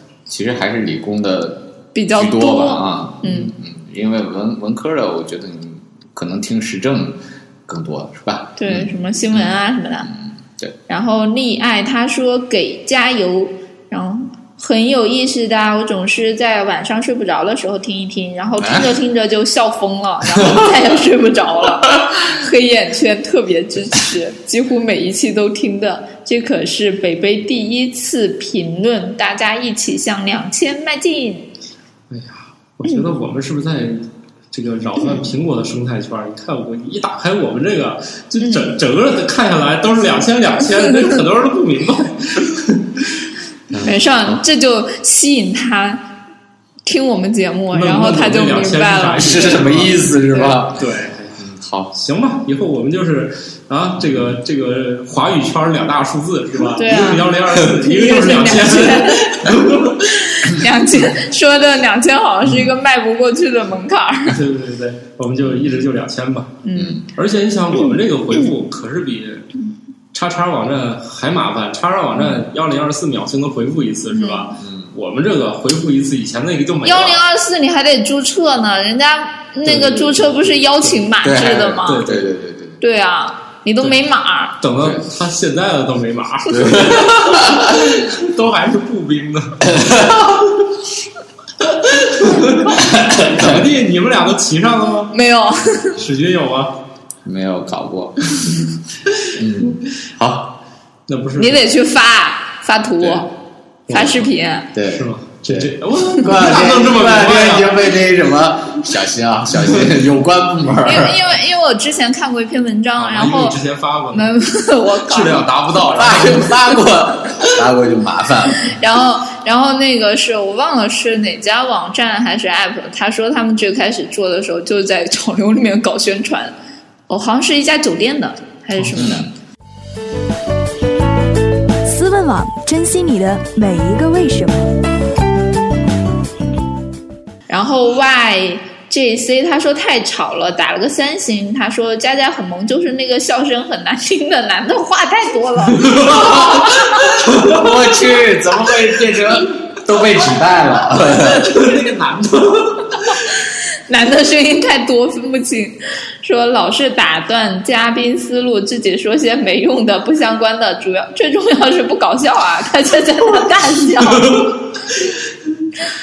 其实还是理工的比较居多吧啊。嗯嗯，因为文文科的，我觉得你可能听时政更多，是吧？对，嗯什么新闻啊什么的。对。然后溺爱他说给加油，然后很有意思的啊，我总是在晚上睡不着的时候听一听，然后听着听着就笑疯了，然后再也睡不着了。黑眼圈特别支持，几乎每一期都听的，这可是北北第一次评论，大家一起向两千迈进。我觉得我们是不是在这个扰乱苹果的生态圈儿？你看我一打开我们这个，就整整个的看下来都是两千两千， 那很多人都不明白。没事儿，这就吸引他听我们节目，那然后他就那我们明白了 2000。是什么意思，是吧？对，嗯好，行吧，以后我们就是啊，这个这个华语圈儿两大数字是吧？对一啊个是幺零二四， 一个就是两千。 两千说的两千好像是一个迈不过去的门槛儿。 对对对，我们就一直就两千吧。嗯，而且你想，我们这个回复可是比叉叉网站还麻烦，叉叉网站幺零二四秒就能回复一次，是吧？嗯我们这个回复一次，以前那个就没了。 幺零二四你还得注册呢，人家那个注册不是邀请码对制的吗？对对对对对。对啊，你都没码儿。等到他现在了都没码，都还是步兵呢。怎么地？你们俩都骑上了 吗？没有，史军有吗？没有搞 过。嗯，好，那不是你得去发发图对、发视频。对是。吗？这这我过两哪能天，这么明过两天白已呀？啊经被那什么，小心啊，小心有关部门因为儿因为因为我之前看过一篇文章，啊然啊因为后你之前发过呢，没 我靠质，量达不到，然发后就发过，发过就麻烦了。然后，然后那个是我忘了是哪家网站还是 app，他说他们最开始做的时候就是在潮流里面搞宣传，哦，好像是一家酒店的还是什么的。思问网，珍惜你的每一个为什么。然后 Y J C 他说太吵了，打了个三星。他说佳佳很萌，就是那个笑声很难听的男的话太多了。我去，怎么会变成都被指 代了？那个男的，男的声音太多分不清，说老是打断嘉宾思路，自己说些没用的、不相关的，主要最重要是不搞笑啊！他就在那大笑，